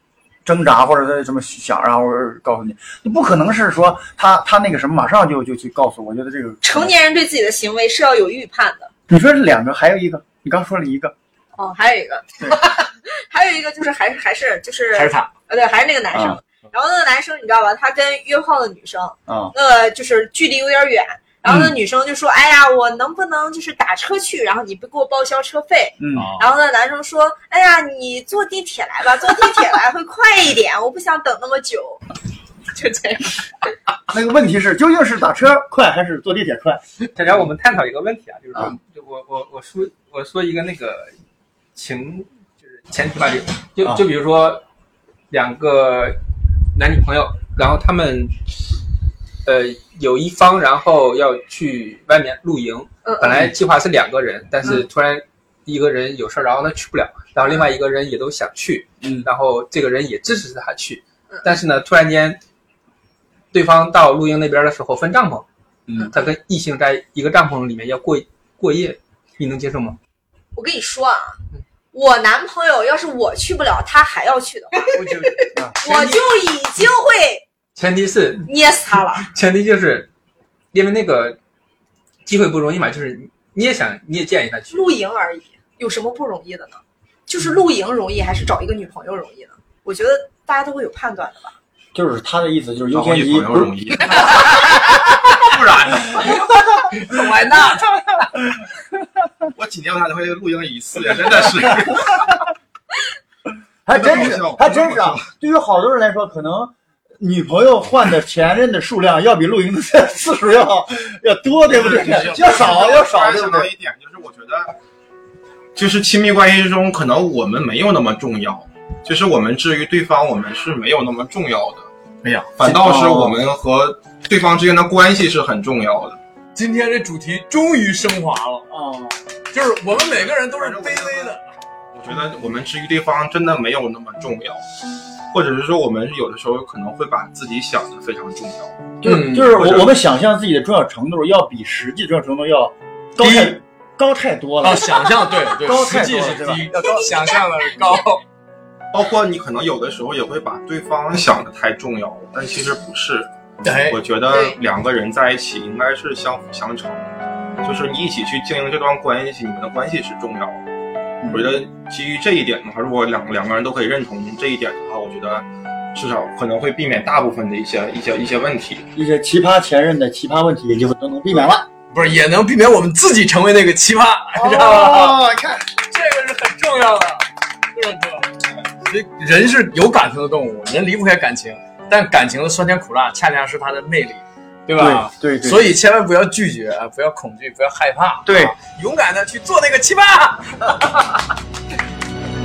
挣扎或者他什么想，然后告诉你，你不可能是说他他那个什么马上就就去告诉我，我觉得这个成年人对自己的行为是要有预判的。你说这两个，还有一个，你刚说了一个，哦，还有一个， 还有一个就是还是还是就是还是他呃，对，还是那个男生。啊然后那个男生你知道吧，他跟约炮的女生，啊那个呃就是距离有点远。然后那女生就说：“哎呀，我能不能就是打车去？然后你不给我报销车费？”嗯然后那男生说：“哎呀，你坐地铁来吧，坐地铁来会快一点，我不想等那么久。”就这样。啊那个问题是究竟是打车快还是坐地铁快？大家我们探讨一个问题啊，就是说，就我我我说我说一个那个情，就是前提吧，就就啊就比如说两个男女朋友，然后他们呃有一方然后要去外面露营嗯嗯，本来计划是两个人，但嗯是突然一个人有事儿，然后他去不了，然后另外一个人也都想去，嗯，然后这个人也支持他去，但是呢，突然间对方到露营那边的时候分帐篷。嗯，他跟异性在一个帐篷里面要过过夜，你能接受吗？我跟你说啊，我男朋友要是我去不了，他还要去的话，我就已经会前提是，捏死他了。前提就是，因为那个机会不容易嘛，就是你也想，你也建议他去，露营而已，有什么不容易的呢？就是露营容易，还是找一个女朋友容易呢？我觉得大家都会有判断的吧。就是他的意思就是优找先个级女朋友不容是 易， 我呢？我几年我打电话就录音一次哎呀，真的是。 还真是还真是啊！对于好多人来说，可能女朋友换的前任的数量要比露营的次数要要多，对不对？要少要少，对不想到一对？点就是，我觉得就是亲密关系中，可能我们没有那么重要，就是我们至于对方，我们是没有那么重要的。哎呀，反倒是我们和对方之间的关系是很重要的。今天这主题终于升华了，哦，就是我们每个人都是卑微的，我觉得我们至于对方真的没有那么重要，或者是说我们有的时候可能会把自己想的非常重要，嗯就是就是我我们想象自己的重要程度要比实际重要程度要高太高太多哦了。啊想象 对对高太实际多了，是对吧？低要高想象的 高，包括你可能有的时候也会把对方想的太重要了，但其实不是。哎我觉得两个人在一起应该是相辅相成，就是你一起去经营这段关系，你们的关系是重要的。嗯我觉得基于这一点的话，如果两两个人都可以认同这一点的话，我觉得至少可能会避免大部分的一些一些一些问题。一些奇葩前任的奇葩问题也就都能避免了。不是也能避免我们自己成为那个奇葩，知道吧？看这个是很重要的，这个人是有感情的动物，人离不开感情，但感情的酸甜苦辣恰恰是它的魅力，对吧？对对对所以千万不要拒绝，啊不要恐惧，不要害怕，对啊勇敢的去做那个奇葩。